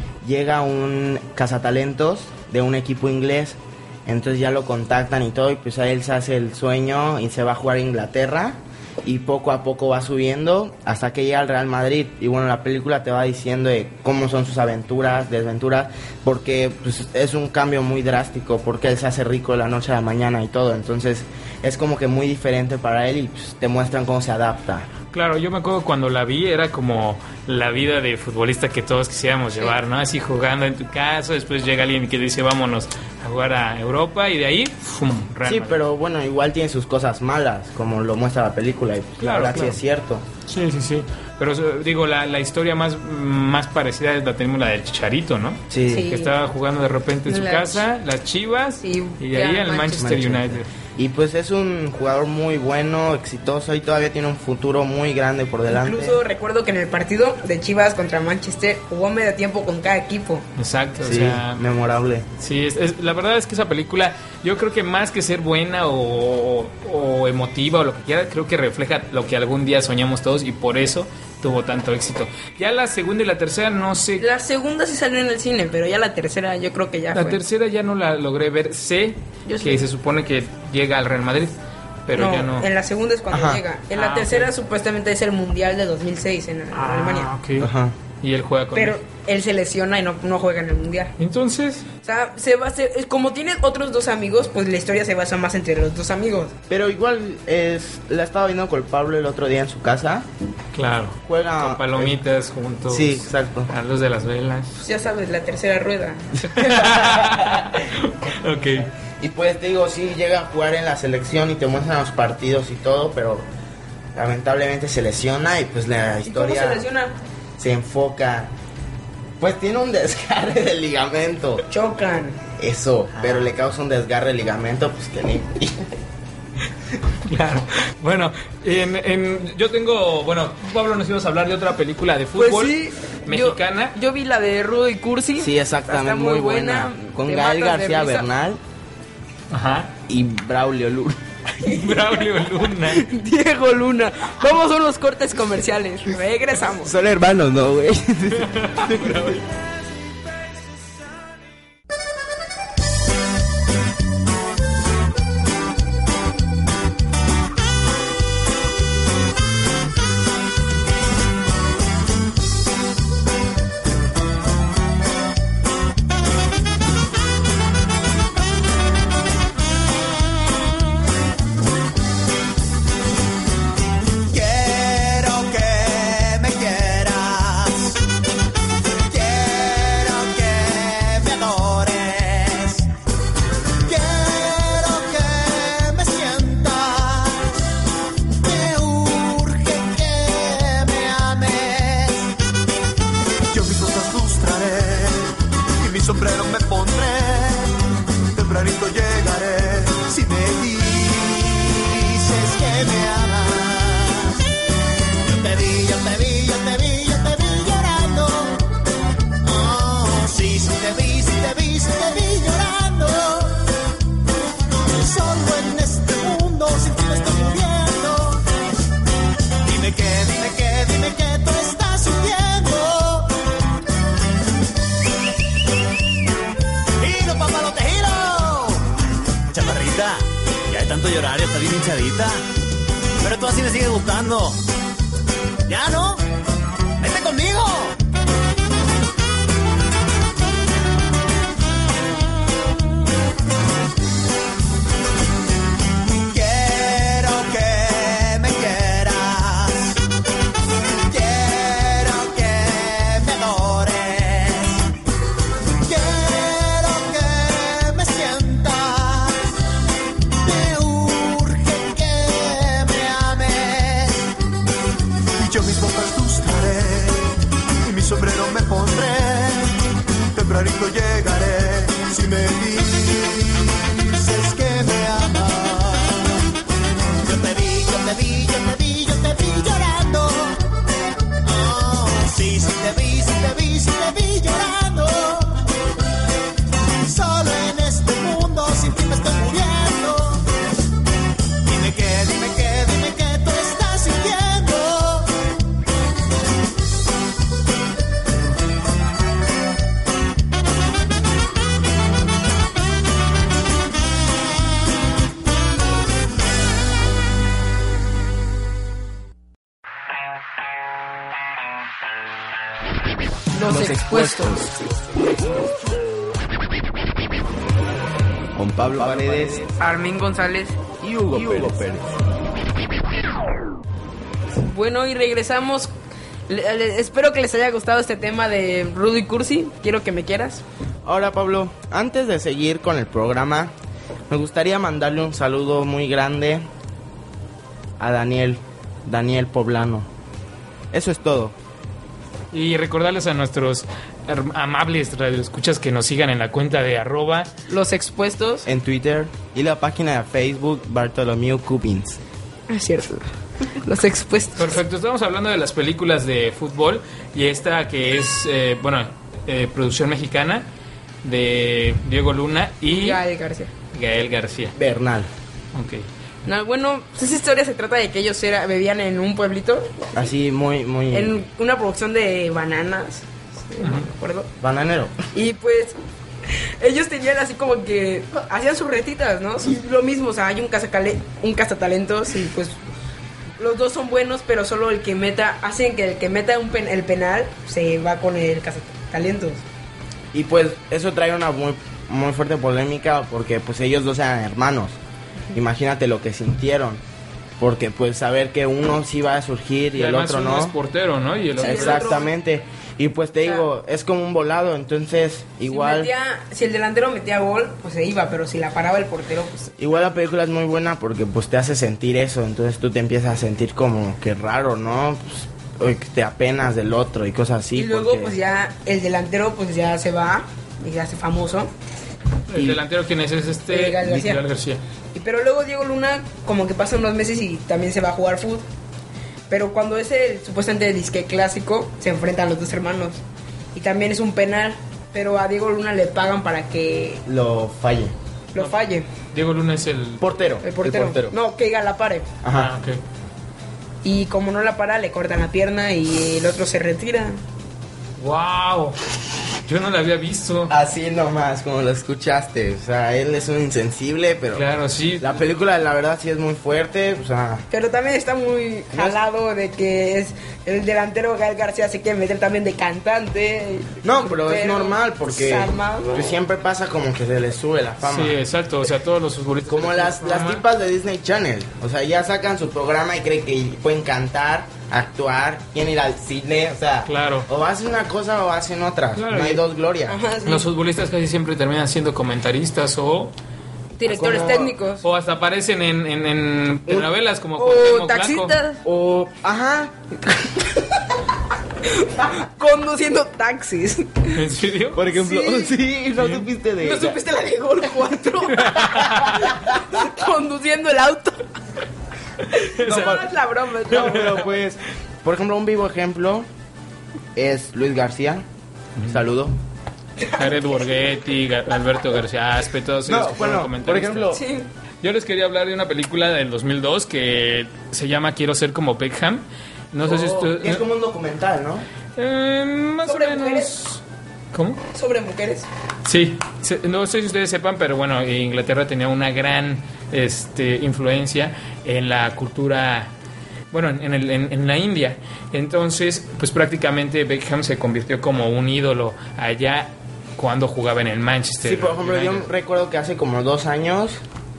llega un cazatalentos de un equipo inglés. Entonces ya lo contactan y todo, y pues a él se hace el sueño y se va a jugar a Inglaterra. Y poco a poco va subiendo hasta que llega al Real Madrid. Y bueno, la película te va diciendo de cómo son sus aventuras, desventuras, porque pues, es un cambio muy drástico, porque él se hace rico de la noche a la mañana y todo. Entonces es como que muy diferente para él y pues, te muestran cómo se adapta. Claro, yo me acuerdo cuando la vi, era como la vida de futbolista que todos quisiéramos llevar, ¿no? Así jugando en tu casa, después llega alguien que dice vámonos a jugar a Europa y de ahí, ¡fum! Real Sí, Madrid. pero bueno, igual tiene sus cosas malas, como lo muestra la película, y pues, la Claro, verdad claro. sí es cierto. Sí, sí, sí. Pero eh, digo, la, la historia más, más parecida es la tenemos la del Chicharito, ¿no? Sí. Sí. Que estaba jugando de repente en su La- casa, las Chivas, Sí, y de ya, ahí al Manchester, Manchester. United. Y pues es un jugador muy bueno, exitoso y todavía tiene un futuro muy grande por delante. Incluso recuerdo que en el partido de Chivas contra Manchester jugó a medio tiempo con cada equipo. Exacto, sí, o sea... memorable. Sí, es- es- la verdad es que esa película, yo creo que más que ser buena o, o emotiva o lo que quiera, creo que refleja lo que algún día soñamos todos y por eso tuvo tanto éxito. Ya la segunda y la tercera, no sé. La segunda sí salió en el cine, pero ya la tercera yo creo que ya La fue. tercera ya no la logré ver. Sé Yo que sí. se supone que llega al Real Madrid, pero no, ya no. En la segunda es cuando Ajá. llega. En la Ah, tercera supuestamente es el Mundial de 2006 en Ah, Alemania. ok. Ajá. Y él juega con Pero él. él se lesiona y no, no juega en el Mundial. Entonces, O sea, se va a hacer- como tiene otros dos amigos, pues la historia se basa más entre los dos amigos. Pero igual es la estaba viendo con Pablo el otro día en su casa. claro. Juega Con palomitas juntos. Sí, exacto. A los de las velas. Pues ya sabes, la tercera rueda. ok. Y pues te digo, sí llega a jugar en la selección y te muestran los partidos y todo, pero lamentablemente se lesiona y pues la ¿Y cómo historia se lesiona? se enfoca. Pues tiene un desgarre del ligamento. Chocan. Eso, Ah. pero le causa un desgarre de ligamento, pues que ni. Claro. Bueno, en- en- yo tengo. Bueno, tú, Pablo nos ibas a hablar de otra película de fútbol mexicana. Pues Yo, yo vi la de Rudo y Cursi. Sí, exactamente, Está muy, buena. Con Te Gael matas de García risa. Bernal Ajá. y Braulio Luna. Braulio Luna. Diego Luna. ¿Cómo son los cortes comerciales? Regresamos. Son hermanos, ¿no, güey? Quiero que me quieras, quiero que me adores, quiero que me sientas, me urge que me ames. Yo mis cosas lustraré y mi sombrero me pondré, tempranito llegaré si me dices que me amas. Yo te vi, yo te vi, yo te vi, yo te vi llorando. Oh, sí, sí te vi, sí te vi, sí te vi llorando. Solo en este mundo sin ti me estoy muriendo. Dime que, dime que, dime que tú estás sufriendo. Giro, papá, lo te giro. Chaparrita, ya de tanto llorar ya está bien hinchadita. Pero tú así me sigues gustando. ¿Ya no? ¡Vete conmigo! Quiero que me quieras. Quiero que me adores. Quiero que me sientas. tempranito llegaré. Si me dices que me amas, yo te vi, yo te vi, yo te vi, yo te vi llorando. Oh, sí, sí te vi, sí te vi, sí te vi llorando. Solo en este mundo sin ti me estoy muriendo. Dime que, dime que, dime que tú estás sintiendo. Los, expuestos. Con Pablo Paredes Armin González. y Hugo, Pérez. Bueno, y regresamos. Le- le- espero que les haya gustado este tema de Rudo y Cursi. Quiero que me quieras. Ahora, Pablo, antes de seguir con el programa, me gustaría mandarle un saludo muy grande a Daniel, Daniel Poblano. Eso es todo. Y recordarles a nuestros her- amables radioescuchas que nos sigan en la cuenta de arroba. Los expuestos. En Twitter y la página de Facebook Bartolomeu Cubins. Ah, Es cierto. Los expuestos. Perfecto, estamos hablando de las películas de fútbol y esta que es, eh, bueno, eh, producción mexicana de Diego Luna y Gael García. Gael García. Bernal. Ok. No, bueno, pues esa historia se trata de que ellos era, bebían en un pueblito, Así muy, muy... en una producción de bananas, sí, no me acuerdo. Bananero. Y pues ellos tenían así como que hacían sus retitas, ¿no? Sí, Lo mismo, o sea, hay un, cazacale, un cazatalentos y pues los dos son buenos, pero solo el que meta, hacen que el que meta un pen- el penal se va con el cazatalentos. Y pues eso trae una muy, muy fuerte polémica porque pues ellos dos eran hermanos. Imagínate lo que sintieron. Porque pues saber que uno sí va a surgir y, el además otro uno no. es portero, ¿no? Y el Sí, otro el otro- Exactamente. Y pues te O sea, digo, es como un volado, entonces Si, igual metía- si el delantero metía gol, pues se iba, pero si la paraba el portero, pues... igual la película es muy buena porque pues te hace sentir eso, entonces tú te empiezas a sentir como que raro, ¿no? Pues, uy, que te apenas del otro y cosas así. y luego porque- pues ya el delantero pues ya se va y se hace famoso. El delantero quién es, es este Eh, Gael García. Gael García. Y, pero luego Diego Luna como que pasa unos meses y también se va a jugar fútbol. Pero cuando es el supuestamente disque clásico, se enfrentan los dos hermanos. Y también es un penal, pero a Diego Luna le pagan para que lo falle. lo falle. Diego Luna es el Portero. El portero. No, que diga la pare. Ajá. Ah, ok. Y como no la para, le cortan la pierna y el otro se retira. Wow. Yo no la había visto. Así nomás, como lo escuchaste. O sea, él es un insensible, pero Claro, sí. la película la verdad sí es muy fuerte. O sea, Pero también está muy jalado de que es el delantero Gael García se quiere meter también de cantante. no, pero es Pero normal porque armado. pues, siempre pasa como que se le sube la fama. Sí, exacto. O sea, todos los futbolistas. Como las, las Ajá. tipas de Disney Channel. O sea, ya sacan su programa y creen que pueden cantar, actuar, quieren ir al cine. O sea, Claro. o hacen una cosa o hacen otra. Claro, no hay y- dos glorias. Ajá, sí. Los futbolistas casi siempre terminan siendo comentaristas o, Directores como- técnicos. o hasta aparecen en, en, en novelas como o Cuauhtémoc taxistas O, ajá, conduciendo taxis. Blanco. ¿En serio? por ejemplo, sí, no supiste de ¿No ella. supiste la de Gol 4? conduciendo el auto. No, es la broma. es la No, broma. pero pues, por ejemplo, un vivo ejemplo es Luis García. Saludo. Jared Borghetti, Ga- Alberto García Aspe, todos ellos que fueron por comentaristas. ejemplo, Sí. Yo les quería hablar de una película del 2002 que se llama Quiero ser como Beckham. No sé si esto... Oh, es como un documental, ¿no? Eh, más o ¿Sobre menos... mujeres? ¿Cómo? Sobre mujeres. Sí, se- no sé si ustedes sepan, pero bueno, Inglaterra tenía una gran este, influencia en la cultura, bueno, en, en el- en- en la India. Entonces, pues prácticamente Beckham se convirtió como un ídolo allá cuando jugaba en el Manchester. Sí, por ejemplo, yo United. recuerdo que hace como dos años